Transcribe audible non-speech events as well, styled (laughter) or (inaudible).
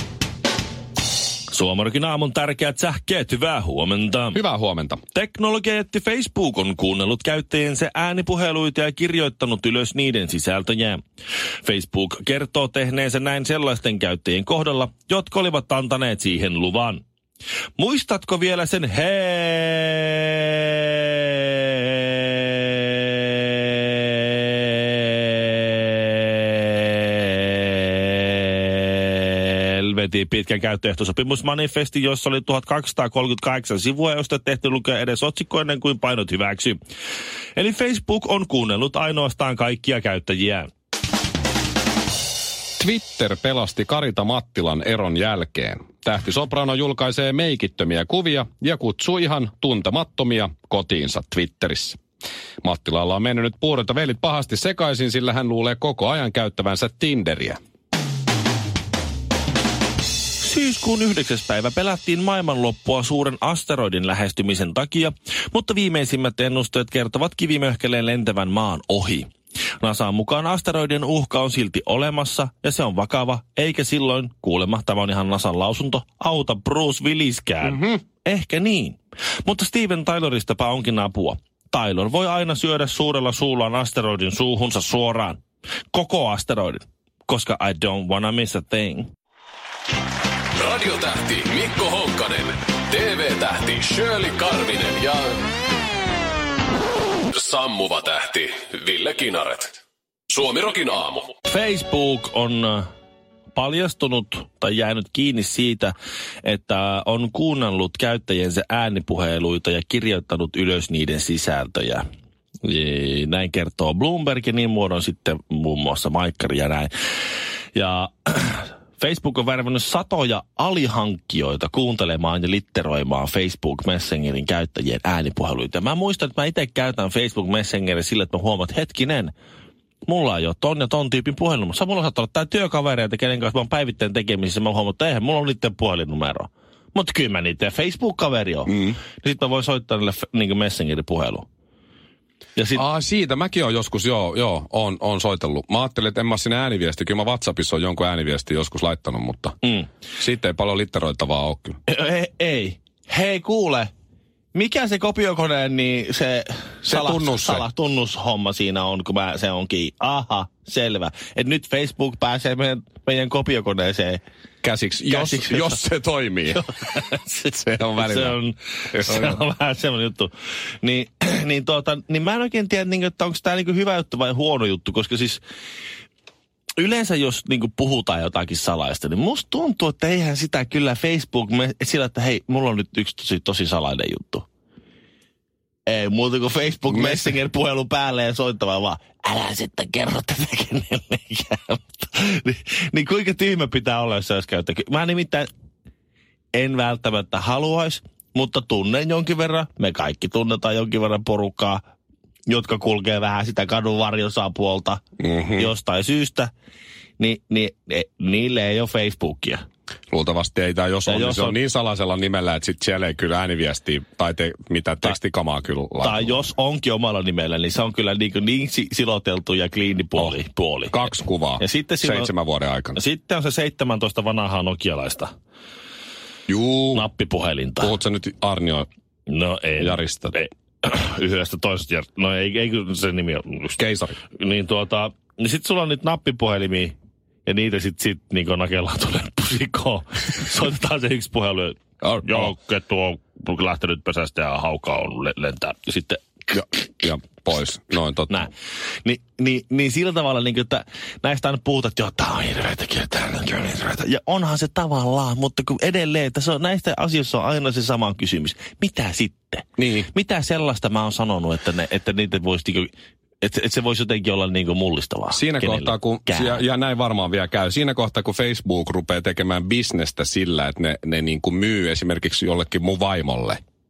Suomarkin aamun tärkeät sähkeet, hyvää huomenta. Hyvää huomenta. Teknologiajätti Facebook on kuunnellut käyttäjensä äänipuheluita ja kirjoittanut ylös niiden sisältöjä. Facebook kertoo tehneensä näin sellaisten käyttäjien kohdalla, jotka olivat antaneet siihen luvan. Muistatko vielä sen helvetin pitkän käyttöehtosopimusmanifesti, jossa oli 1238 sivua, josta tehty lukea edes otsikko ennen kuin painot hyväksy. Eli Facebook on kuunnellut ainoastaan kaikkia käyttäjiä. Twitter pelasti Karita Mattilan eron jälkeen. Tähti Soprano julkaisee meikittömiä kuvia ja kutsuu ihan tuntemattomia kotiinsa Twitterissä. Mattilalla on mennyt puuret ja velit pahasti sekaisin, sillä hän luulee koko ajan käyttävänsä Tinderiä. Syyskuun 9. päivä pelättiin maailmanloppua suuren asteroidin lähestymisen takia, mutta viimeisimmät ennusteet kertovat kivimöhkeleen lentävän maan ohi. NASAn mukaan asteroidin uhka on silti olemassa ja se on vakava, eikä silloin, kuulemma, tämä on ihan NASAn lausunto, auta Bruce Williskään. Mm-hmm. Ehkä niin. Mutta Steven Tayloristapa onkin apua. Taylor voi aina syödä suurella suullaan asteroidin suuhunsa suoraan. Koko asteroidin. Koska I don't wanna miss a thing. Radiotähti Mikko Honkanen, TV-tähti Shirley Karvinen ja sammuva tähti Ville Kinaret. Suomirokin aamu. Facebook on äh, paljastunut tai jäänyt kiinni siitä, että on kuunnellut käyttäjensä äänipuheluita ja kirjoittanut ylös niiden sisältöjä. Ee, Näin kertoo Bloomberg ja niin muodon sitten muun muassa Maikkari ja näin. Ja (clears throat) Facebook on värvännyt satoja alihankkijoita kuuntelemaan ja litteroimaan Facebook Messengerin käyttäjien äänipuheluita. Mä muistan, että mä itse käytän Facebook Messengerin sillä, että mä huomaan, että hetkinen, mulla ei ole ton ja ton tyypin puhelin, mutta mulla saattaa olla tää työkavereita, kenen kanssa mä oon päivittäin tekemisissä, mä huomaan, että eihän mulla ole niiden puhelinnumero. Mutta kyllä mä niiden Facebook-kaveri on. Mm. Sitten mä voin soittaa niille niin Messengerin puhelu. Ja sit, Aa, Ah, siitä mäkin on joskus, joo, joo, on, on soitellut. Mä ajattelin, että en mä ole sinne ääniviesti. Kyllä mä WhatsAppissa on jonkun ääniviesti joskus laittanut, mutta Mm. siitä ei paljon litteroitavaa ole kyllä. ei, ei. Hei kuule, mikä se kopiokoneen, niin se, Se tunnus se. sala, tunnushomma siinä on, kun mä, se onkin, aha, selvä. Et nyt Facebook pääsee meidän, meidän kopiokoneeseen. Käsiksi, jos, Käsiksi. jos se toimii. (laughs) se on välillä. Se on, se on vähän semmoinen juttu. Niin, (clears throat) niin, tuota, niin mä en oikein tiedä, niin, että onko tämä niin hyvä juttu vai huono juttu, koska siis yleensä jos niin puhutaan jotakin salaista, niin musta tuntuu, että eihän sitä kyllä Facebook, me, sillä että hei, mulla on nyt yksi tosi, tosi salainen juttu. Ei muuta kuin Facebook Mes- Messenger puhelu päälle ja soittamaan vaan, älä sitten kerro tätä kenellekään. (laughs) niin, niin kuinka tyhmä pitää olla, jos se olisi käyttö. Mä nimittäin en välttämättä haluaisi, mutta tunnen jonkin verran. Me kaikki tunnetaan jonkin verran porukkaa, jotka kulkee vähän sitä kadun varjosapuolta mm-hmm. jostain syystä. Ni, ni, ne, niille ei ole Facebookia. Luultavasti ei tämä, jos Ja on, niin jos se on on- niin salaisella nimellä, että sit siellä ei kyllä ääniviestiä tai te, mitä tekstikamaa kyllä laiteta. Tai jos onkin omalla nimellä, niin se on kyllä niin, niin si- siloteltu ja kliinipuoli. Oh. Puoli. Kaksi kuvaa Ja sitten silloin- seitsemän vuoden aikana. No Sitten on se 17 vanhaa nokialaista Juu, nappipuhelinta. puhut sä nyt Arnio No ei. Jarista? Ei. (clears throat) Yhdestä toisesta. Jar- No ei, ei kyllä se nimi on. just- Keisari. Niin tuota, niin sit sulla on nyt nappipuhelimia. Ja niitä sit, sit niinku nakellaan tuonne (laughs) pusikoon. Soitetaan se yksi puhelu. Ar- Joo, kettu on lähtenyt pesästä ja hauka on le- lentää. Ja sitten Ja, ja pois. Noin totta. näin. Ni, niin, niin sillä tavalla, niin kuin, että näistä aina puhutaan, että joo, tää on hirveetä, kyllä tää on kyllä niin hirveetä. Ja onhan se tavallaan, mutta kun edelleen, että se on, näistä asioissa on aina se sama kysymys. Mitä sitten? Niin. Mitä sellaista mä oon sanonut, että, ne, että niitä voisi, niin kuin, että, että se voisi jotenkin olla niin kuin mullistavaa? Siinä kohtaa, kun, kenellekään? ja, ja näin varmaan vielä käy, siinä kohtaa, kun Facebook rupeaa tekemään bisnestä sillä, että ne, ne niin kuin myy esimerkiksi jollekin mun vaimolle